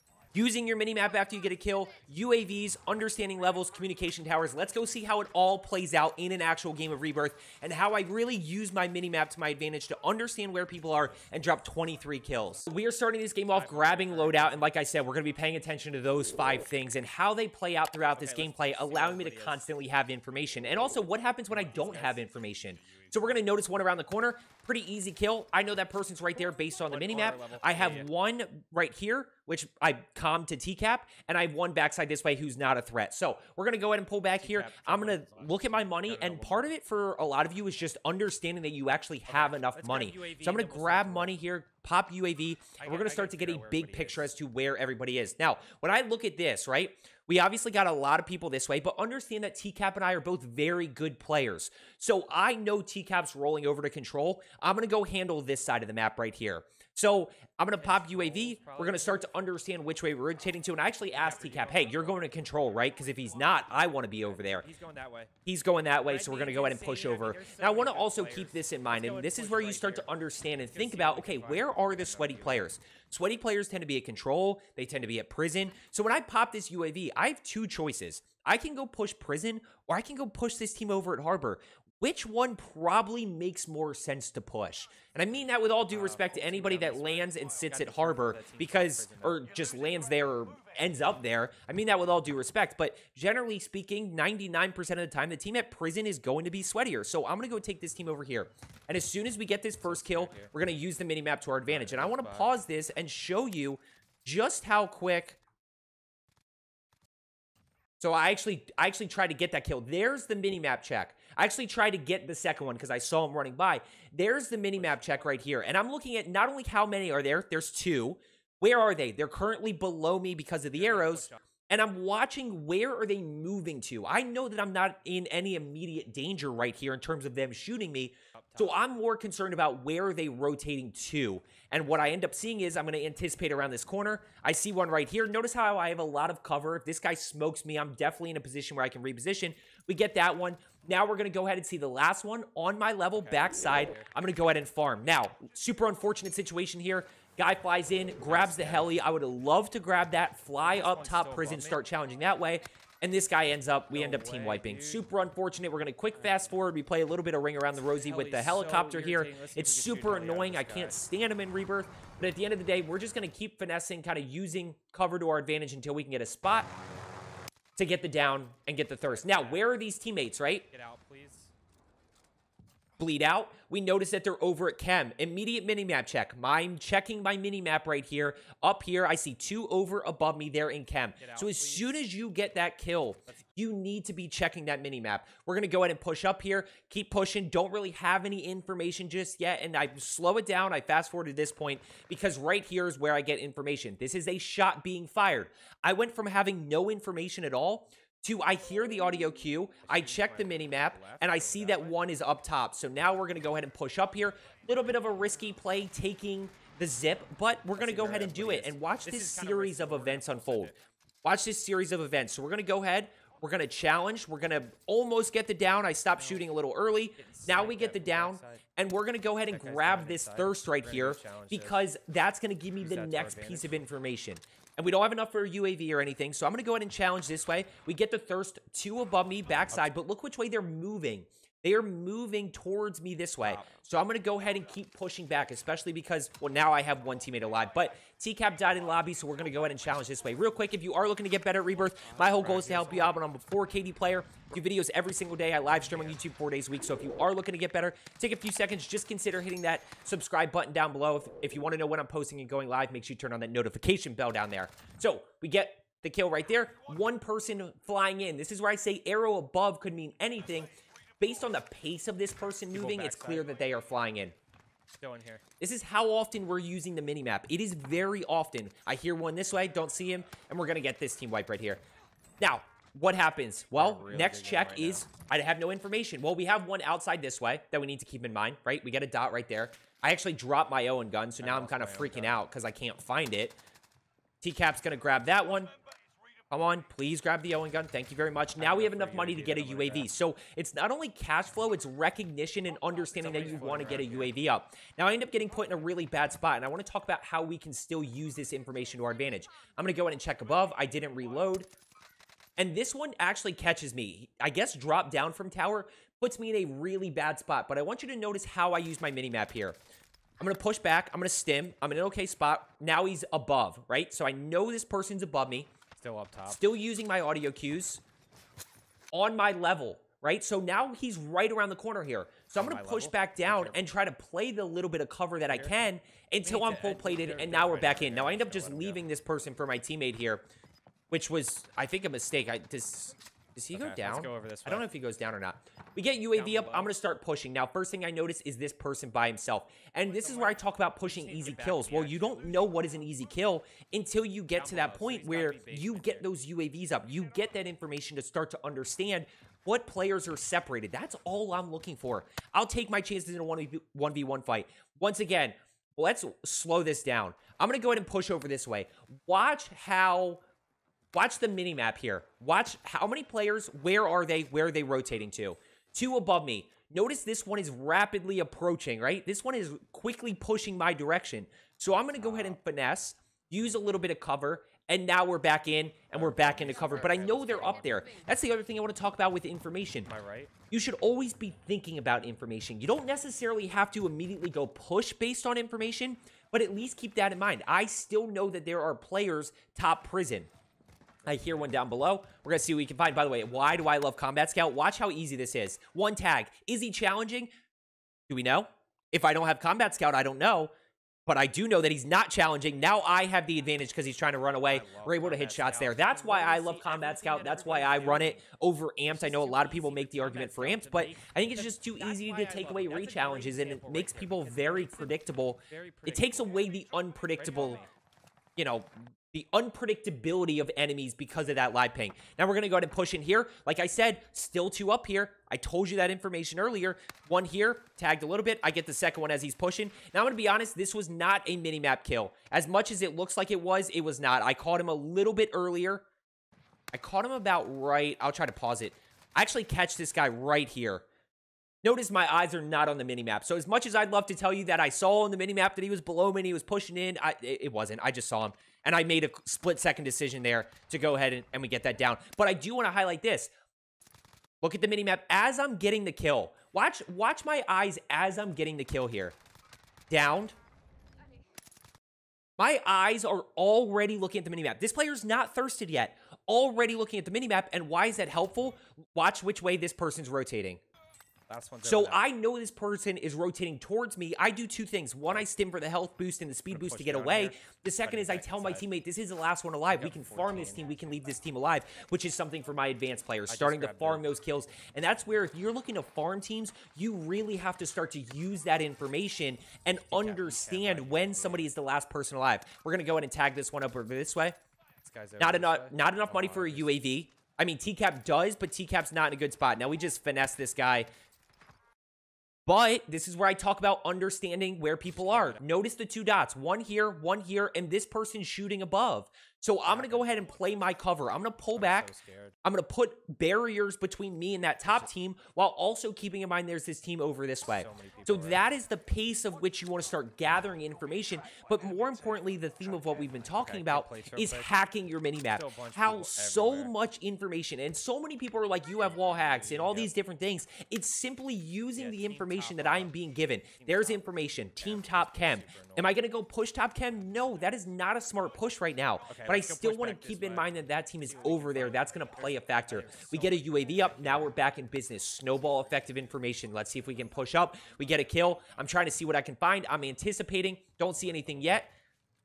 using your mini map after you get a kill, UAVs, understanding levels, communication towers. Let's go see how it all plays out in an actual game of Rebirth and how I really use my mini map to my advantage to understand where people are and drop 23 kills. We are starting this game off grabbing loadout, and like I said, we're going to be paying attention to those five things and how they play out throughout this gameplay, allowing me to constantly have information. And also, what happens when I don't have information? So we're going to notice one around the corner. Pretty easy kill. I know that person's right there based on the minimap. I have one right here, which I calmed to TCAP, and I have one backside this way who's not a threat. So we're going to go ahead and pull back here. I'm going to look at my money, and part of it for a lot of you is just understanding that you actually have enough money. So I'm going to grab money here, pop UAV, and we're going to start to get a big picture as to where everybody is. Now, when I look at this, right, we obviously got a lot of people this way, but understand that TCAP and I are both very good players. So I know TCAP's rolling over to control. I'm going to go handle this side of the map right here. So I'm going to pop UAV. We're going to start to understand which way we're rotating to. And I actually asked TCAP, hey, you're going to control, right? Because if he's not, I want to be over there. He's going that way. He's going that way, so we're going to go ahead and push over. Now, I want to also keep this in mind, and this is where you start to understand and think about, okay, where are the sweaty players? Sweaty players tend to be at control. They tend to be at prison. So when I pop this UAV, I have two choices. I can go push prison, or I can go push this team over at Harbor which one probably makes more sense to push? And I mean that with all due uh, respect to anybody that lands and sits at Harbor because, or just lands there or ends up there. I mean that with all due respect, but generally speaking, 99% of the time, the team at prison is going to be sweatier. So I'm going to go take this team over here. And as soon as we get this first kill, we're going to use the mini map to our advantage. And I want to pause this and show you just how quick so I actually I actually tried to get that kill. There's the mini map check. I actually tried to get the second one because I saw him running by. There's the mini map check right here. And I'm looking at not only how many are there, there's two. Where are they? They're currently below me because of the arrows and I'm watching where are they moving to. I know that I'm not in any immediate danger right here in terms of them shooting me. So I'm more concerned about where are they rotating to. And what I end up seeing is I'm going to anticipate around this corner. I see one right here. Notice how I have a lot of cover. If this guy smokes me, I'm definitely in a position where I can reposition. We get that one. Now we're going to go ahead and see the last one on my level backside. I'm going to go ahead and farm. Now, super unfortunate situation here. Guy flies in, grabs the heli. I would love to grab that, fly up top prison, start challenging that way. And this guy ends up, we end up team wiping. Super unfortunate. We're going to quick fast forward. We play a little bit of ring around the rosy with the helicopter here. It's super annoying. I can't stand him in Rebirth. But at the end of the day, we're just going to keep finessing, kind of using cover to our advantage until we can get a spot to get the down and get the thirst. Now, where are these teammates, right? Get out, please bleed out, we notice that they're over at chem. Immediate mini-map check. I'm checking my mini-map right here. Up here, I see two over above me there in chem. Out, so as please. soon as you get that kill, you need to be checking that mini-map. We're going to go ahead and push up here. Keep pushing. Don't really have any information just yet. And I slow it down. I fast forward to this point because right here is where I get information. This is a shot being fired. I went from having no information at all to I hear the audio cue, I check the mini map, and I see that one is up top. So now we're going to go ahead and push up here. A little bit of a risky play taking the zip, but we're going to go ahead and do it and watch this series of events unfold. Watch this series of events. So we're going to go ahead. We're going to challenge. We're going to almost get the down. I stopped shooting a little early. Now we get the down. And we're going to go ahead and grab this thirst right here because that's going to give me the next piece of information. And we don't have enough for a UAV or anything, so I'm going to go ahead and challenge this way. We get the Thirst two above me, backside, but look which way they're moving. They are moving towards me this way. So I'm going to go ahead and keep pushing back, especially because, well, now I have one teammate alive. But TCAP died in lobby, so we're going to go ahead and challenge this way. Real quick, if you are looking to get better at Rebirth, my whole goal is to help you out, but I'm a 4KD player. do videos every single day. I live stream on YouTube four days a week. So if you are looking to get better, take a few seconds. Just consider hitting that subscribe button down below. If, if you want to know when I'm posting and going live, make sure you turn on that notification bell down there. So we get the kill right there. One person flying in. This is where I say arrow above could mean anything based on the pace of this person moving, it's clear that they are flying in. Go in here. This is how often we're using the mini-map. It is very often. I hear one this way, don't see him, and we're going to get this team wipe right here. Now, what happens? Well, next check right is now. I have no information. Well, we have one outside this way that we need to keep in mind, right? We get a dot right there. I actually dropped my own gun, so now I'm kind of freaking out because I can't find it. T-Cap's going to grab that one. Come on, please grab the Owen gun. Thank you very much. Now we have enough money to get a UAV. So it's not only cash flow, it's recognition and understanding that you want to get a UAV up. Now I end up getting put in a really bad spot, and I want to talk about how we can still use this information to our advantage. I'm going to go ahead and check above. I didn't reload. And this one actually catches me. I guess drop down from tower puts me in a really bad spot. But I want you to notice how I use my mini map here. I'm going to push back. I'm going to stim. I'm in an okay spot. Now he's above, right? So I know this person's above me. Still up top. Still using my audio cues on my level, right? So now he's right around the corner here. So I'm going to push level? back down and try to play the little bit of cover that I can until I'm full plated, and now we're back in. Now I end up just leaving this person for my teammate here, which was, I think, a mistake. I does, does he go down? Let's Go over this way. I don't know if he goes down or not. We get UAV up. I'm going to start pushing. Now, first thing I notice is this person by himself. And this is where I talk about pushing easy kills. Well, you don't know what is an easy kill until you get to that point where you get those UAVs up. You get that information to start to understand what players are separated. That's all I'm looking for. I'll take my chances in a 1v1 fight. Once again, let's slow this down. I'm going to go ahead and push over this way. Watch how... Watch the mini map here. Watch how many players, where are they, where are they rotating to? Two above me. Notice this one is rapidly approaching, right? This one is quickly pushing my direction. So I'm going to go ahead and uh-huh. finesse, use a little bit of cover, and now we're back in, and we're back into cover. But I know they're up there. That's the other thing I want to talk about with information. Am I right? You should always be thinking about information. You don't necessarily have to immediately go push based on information, but at least keep that in mind. I still know that there are players top prison. I hear one down below. We're going to see what we can find. By the way, why do I love Combat Scout? Watch how easy this is. One tag. Is he challenging? Do we know? If I don't have Combat Scout, I don't know. But I do know that he's not challenging. Now I have the advantage because he's trying to run away. We're able to hit shots there. That's why I love Combat Scout. That's why I run it over Amped. I know a lot of people make the argument for Amped, but I think it's just too easy to take away re-challenges, and it makes people very predictable. It takes away the unpredictable, you know, the unpredictability of enemies because of that live ping. Now we're going to go ahead and push in here. Like I said, still two up here. I told you that information earlier. One here, tagged a little bit. I get the second one as he's pushing. Now I'm going to be honest, this was not a mini-map kill. As much as it looks like it was, it was not. I caught him a little bit earlier. I caught him about right. I'll try to pause it. I actually catch this guy right here. Notice my eyes are not on the mini-map. So as much as I'd love to tell you that I saw on the mini-map that he was below me and he was pushing in, I, it, it wasn't. I just saw him. And I made a split-second decision there to go ahead and, and we get that down. But I do want to highlight this. Look at the mini-map as I'm getting the kill. Watch, watch my eyes as I'm getting the kill here. Downed. My eyes are already looking at the minimap. This player's not thirsted yet. Already looking at the minimap. And why is that helpful? Watch which way this person's rotating so I know this person is rotating towards me. I do two things. One, I stim for the health boost and the speed boost to get away. Here. The second is I tell my teammate, this is the last one alive. We can 14. farm this team. We can leave this team alive, which is something for my advanced players, starting to farm those kills. And that's where if you're looking to farm teams, you really have to start to use that information and understand when somebody is the last person alive. We're going to go ahead and tag this one up over this way. Not enough, not enough money for a UAV. I mean, TCAP does, but TCAP's not in a good spot. Now we just finesse this guy but this is where I talk about understanding where people are. Notice the two dots, one here, one here, and this person shooting above. So I'm going to go ahead and play my cover. I'm going to pull back. So I'm going to put barriers between me and that top team while also keeping in mind there's this team over this way. So, so that is the pace of which you want to start gathering information. But more importantly, the theme of what we've been talking about is hacking your minimap. How so much information and so many people are like, you have wall hacks and all these different things. It's simply using the information that I'm being given. There's information. Team top chem. Am I going to go push top chem? No, that is not a smart push right now. But I still want to keep in mind that that team is over there. That's going to play a factor. We get a UAV up. Now we're back in business. Snowball effective information. Let's see if we can push up. We get a kill. I'm trying to see what I can find. I'm anticipating. Don't see anything yet.